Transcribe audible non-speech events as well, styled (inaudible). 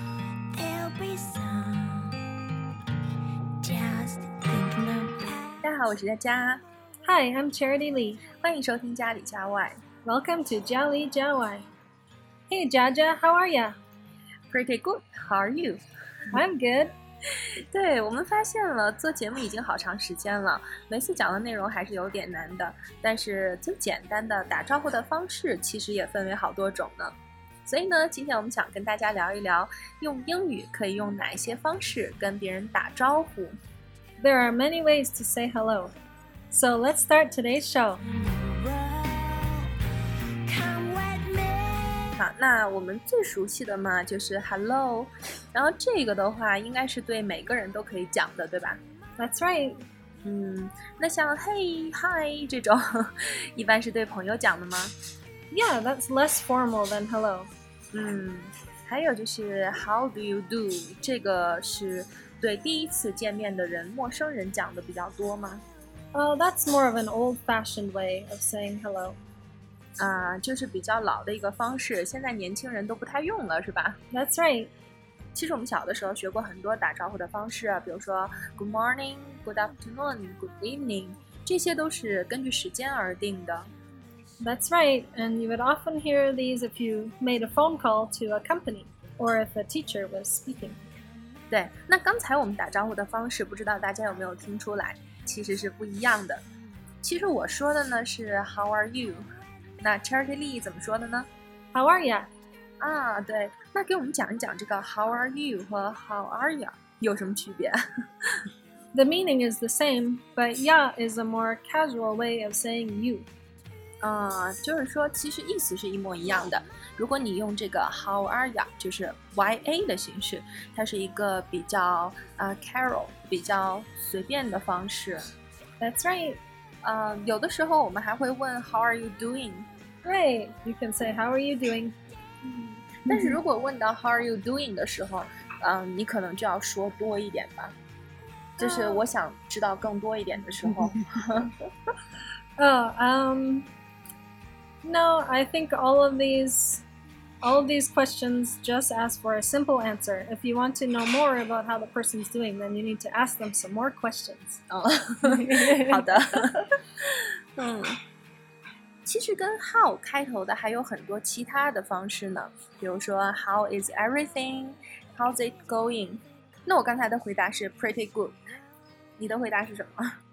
there'll be sun. Just thinking about. 大家好，我是佳佳， Hi, I'm Charity Lee. 欢迎收听家里家外 Welcome to Jolly Jawai. Hey, Jaja, how are ya? Pretty Good How are you？ I'm good. (laughs) 对我们发现了做节目已经好长时间了，每次讲的内容还是有点难的，但是最简单的打招呼的方式其实也分为好多种呢。所以呢，今天我们想跟大家聊一聊，用英语可以用哪一些方式跟别人打招呼。 There are many ways to say hello. So let's start today's show. tomorrow. Come with me. 好，那我们最熟悉的嘛就是 hello，然后这个的话应该是对每个人都可以讲的，对吧？ That's right. 嗯，那像 Hey、Hi 这种， (laughs) 一般是对朋友讲的吗？ Yeah, that's less formal than hello. 嗯，还有就是 How do you do？这个是对第一次见面的人、陌生人讲的比较多吗？ Oh, that's more of an old fashioned way of saying hello. 啊、就是比较老的一个方式，现在年轻人都不太用了，是吧？ That's right. 其实我们小的时候学过很多打招呼的方式啊，比如说 Good morning、Good afternoon、Good evening，这些都是根据时间而定的。 That's right. And you would often hear these if you made a phone call to a company or if a teacher was speaking. 对，那刚才我们打招呼的方式，不知道大家有没有听出来，其实是不一样的。其实我说的呢是 How are you？那 Charity Lee 怎么说的呢？ How are ya? 啊，对，那给我们讲一讲这个 How are you 和 How are ya 有什么区别？ The meaning is the same, but ya is a more casual way of saying you. 啊，就是说其实意思是一模一样的。如果你用这个 How are ya，就是 Y A 的形式，它是一个比较啊、Carol 比较随便的方式。 That's right. 呃，有的时候我们还会问 How are you doing？ Great. You can say, How are you doing? 但是如果问到 How are you doing 的时候，嗯、你可能就要说多一点吧，就是我想知道更多一点的时候， Oh, um, no, I think all of these. All of these questions just ask for a simple answer. If you want to know more about how the person's doing, then you need to ask them some more questions. 嗯， (laughs) 好的，嗯，其实跟 How 开头的还有很多其他的方式呢，比如说 How is everything？How's it going？那我刚才的回答是 Pretty good，你的回答是什么？